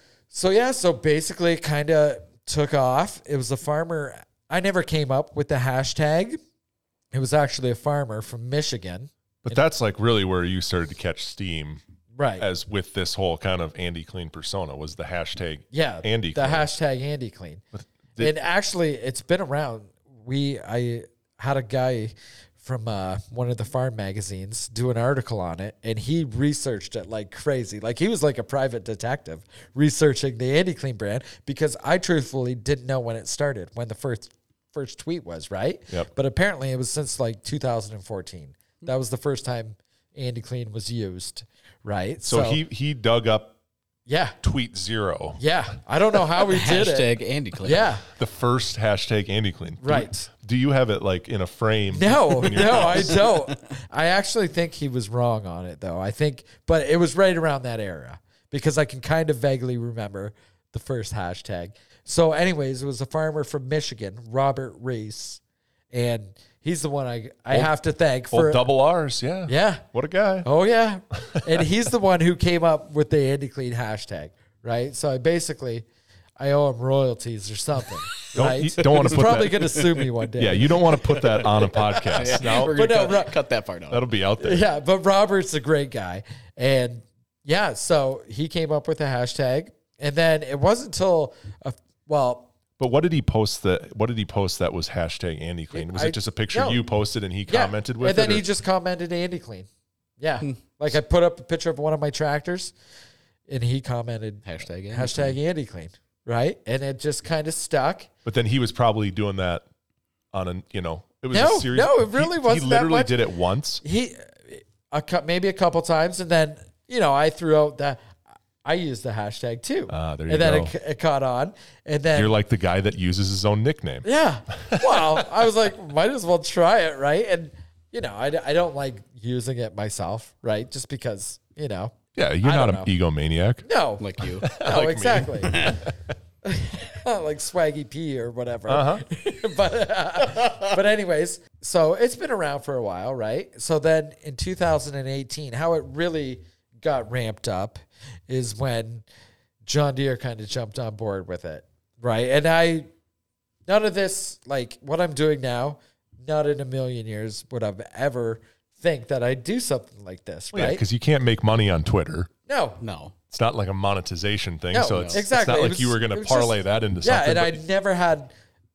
so yeah, so basically it kind of took off. It was a farmer. I never came up with the hashtag. It was actually a farmer from Michigan. But that's like really where you started to catch steam, Right. as with this whole kind of Andy Clean persona was the hashtag. yeah. Andy The Clean. hashtag Andy Clean. the- and actually it's been around. We I had a guy from uh, one of the farm magazines do an article on it and he researched it like crazy. Like he was like a private detective researching the Andy Clean brand because I truthfully didn't know when it started, when the first first tweet was, right? Yep. But apparently it was since like 2014. That was the first time Andy Clean was used, right? So, he he dug up yeah. tweet zero, Yeah, I don't know how we did it. Hashtag Andy Clean. Yeah, the first hashtag Andy Clean. Do you- Right. Do, you have it like in a frame? no, no, I don't. I actually think he was wrong on it, though. I think, but it was right around that era because I can kind of vaguely remember the first hashtag. So, anyways, it was a farmer from Michigan, Robert Reese, and he's the one I I have to thank for. Well, double R's. Yeah. yeah, What a guy. Oh yeah, and he's the one who came up with the Andy Clean hashtag, right? So I basically, I owe him royalties or something, Don't- right? you don't wanna He's put probably that- going to sue me one day. Yeah. You don't want to put that on a podcast. Now we're gonna But no, cut, Ro- cut that part out. That'll be out there. yeah, but Robert's a great guy, and yeah, so he came up with the hashtag, and then it wasn't until a, well, But what did he post that? What did he post that was hashtag Andy Clean? Was I- it just a picture no. you posted and he yeah, commented with and then it? or- he just commented Andy Clean, yeah, like I put up a picture of one of my tractors, and he commented Hashtag Andy hashtag Andy Clean, right, and it just kind of stuck. but then he was probably doing that on a you know it was No, a series. no, it he- really he, wasn't that literally much. did it once. he a cou- maybe a couple times, and then you know I threw out the I used the hashtag too. Ah, there you and then go. It, ca- it caught on, and then You're like the guy that uses his own nickname. yeah, wow. I was like, might as well try it, right? And you know, I, d- I don't like using it myself, right? Just because you know, Yeah, you're I not an don't egomaniac. no, like you. no, Oh, exactly. like Swaggy P or whatever. Uh-huh. but uh, but anyways, so it's been around for a while, right? So then in 2018, how it really got ramped up is when John Deere kind of jumped on board with it, right? And I none of this like what I'm doing now, not in a million years would I've ever think that I'd do something like this, Well, Yeah, right? because you can't make money on Twitter. no, No. It's not like a monetization thing. No, so it's, it's exactly. not It like was- you were it going to was parlay just- that into yeah, something. and I but- never had